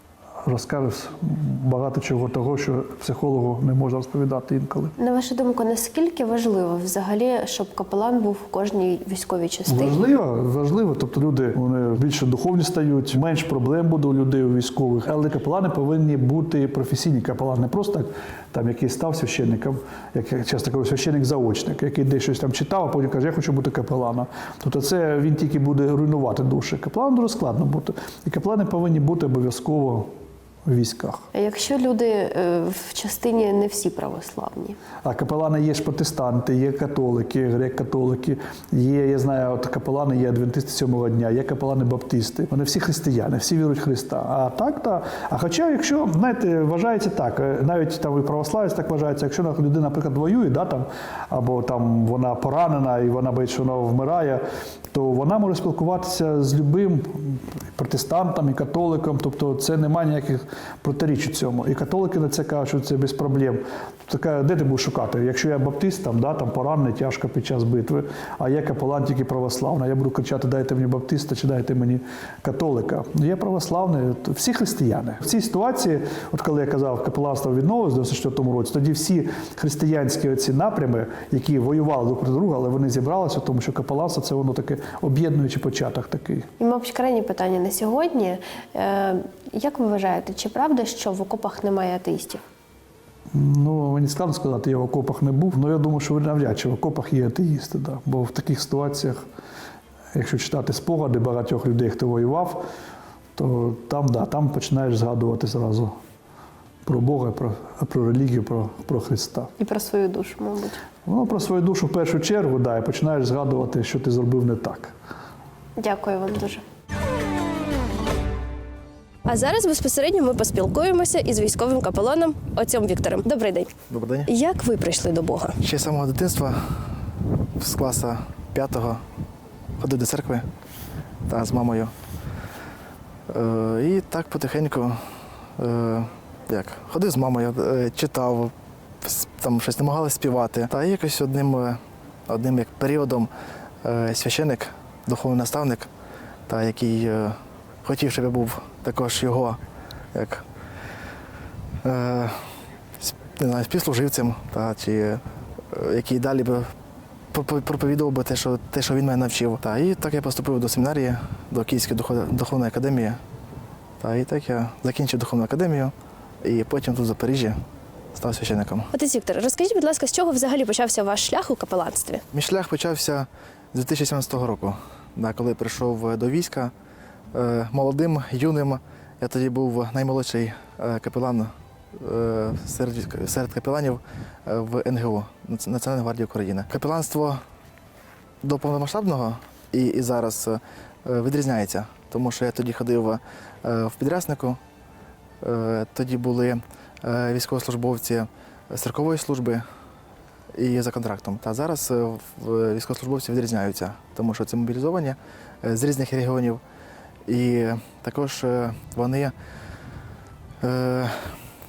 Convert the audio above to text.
розкажеш багато чого того, що психологу не можна розповідати інколи. На вашу думку, наскільки важливо взагалі, щоб капелан був в кожній військовій частині? Важливо, важливо. Тобто люди вони більше духовні стають, менш проблем буде у людей у військових. Але капелани повинні бути професійні капелани, не просто так, там який став священником, як часто кажу, священник-заочник, який десь щось там читав, а потім каже, я хочу бути капеланом. Тобто це він тільки буде руйнувати душі. Капеланом дуже складно бути. І капелани повинні бути обов'язково у військах. А якщо люди е, в частині не всі православні, А капелани є ж протестанти, є католики, грек-католики, є, я знаю, от капелани є адвентисти сьомого дня, є капелани баптисти. Вони всі християни, всі вірують в Христа. А так, та, а хоча, якщо, знаєте, вважається так, е, навіть там і православець так вважається, якщо людина, наприклад, воює, да, там, або там вона поранена і вона боїться, що вона вмирає, то вона може спілкуватися з любим протестантом і католиком, тобто це немає ніяких протиріч у цьому. І католики на це кажуть, що це без проблем. Така, де ти будеш шукати? Якщо я баптист, там, да, там поранений тяжко під час битви, а я капелан тільки православний, я буду кричати, дайте мені баптиста чи дайте мені католика. Ну, я православний, всі християни. В цій ситуації, от коли я казав, капеланство відновилось в 94 році, тоді всі християнські оці напрями, які воювали друг проти друга, але вони зібралися, тому що капеланство це воно таке об'єднуючий початок такий. і мабуть крайнє питання на сьогодні. Як ви вважаєте, чи правда, що в окопах немає атеїстів? Ну, мені складно сказати, я в окопах не був, але я думаю, що навряд чи в окопах є атеїсти. Да. Бо в таких ситуаціях, якщо читати спогади багатьох людей, хто воював, то там, да, там починаєш згадувати зразу про Бога, про, про релігію, про, про Христа. І про свою душу, мабуть. Ну, про свою душу в першу чергу, да, і починаєш згадувати, що ти зробив не так. Дякую вам дуже. А зараз безпосередньо ми поспілкуємося із військовим капеланом отцем Віктором. Добрий день. Добрий день. Як ви прийшли до Бога? Ще з самого дитинства з класу п'ятого ходив до церкви та з мамою. Е, і так потихеньку е, як, ходив з мамою, е, читав, там щось намагалися співати. Та якось одним, е, одним як періодом е, священик, духовний наставник, та який е, хотів, щоб я був також його як е, не знаю, співслуживцем, та, чи е, який далі би пропо- проповідував би те, що, те, що він мене навчив. Та, і так я поступив до семінарії, до Київської духовної академії. Та, і так я закінчив духовну академію і потім тут в Запоріжжі став священником. Отець Віктор, розкажіть, будь ласка, з чого взагалі почався ваш шлях у капеланстві? Мій шлях почався з 2017 року, коли прийшов до війська молодим, юним. Я тоді був наймолодший е, капелан е, серед, серед капеланів е, в Нац- Національної гвардії України. Капеланство до повномасштабного і, і зараз е, відрізняється, тому що я тоді ходив е, в підряснику, е, тоді були е, військовослужбовці строкової служби і за контрактом. Та зараз е, військовослужбовці відрізняються, тому що це мобілізовані е, з різних регіонів. І також е, вони е,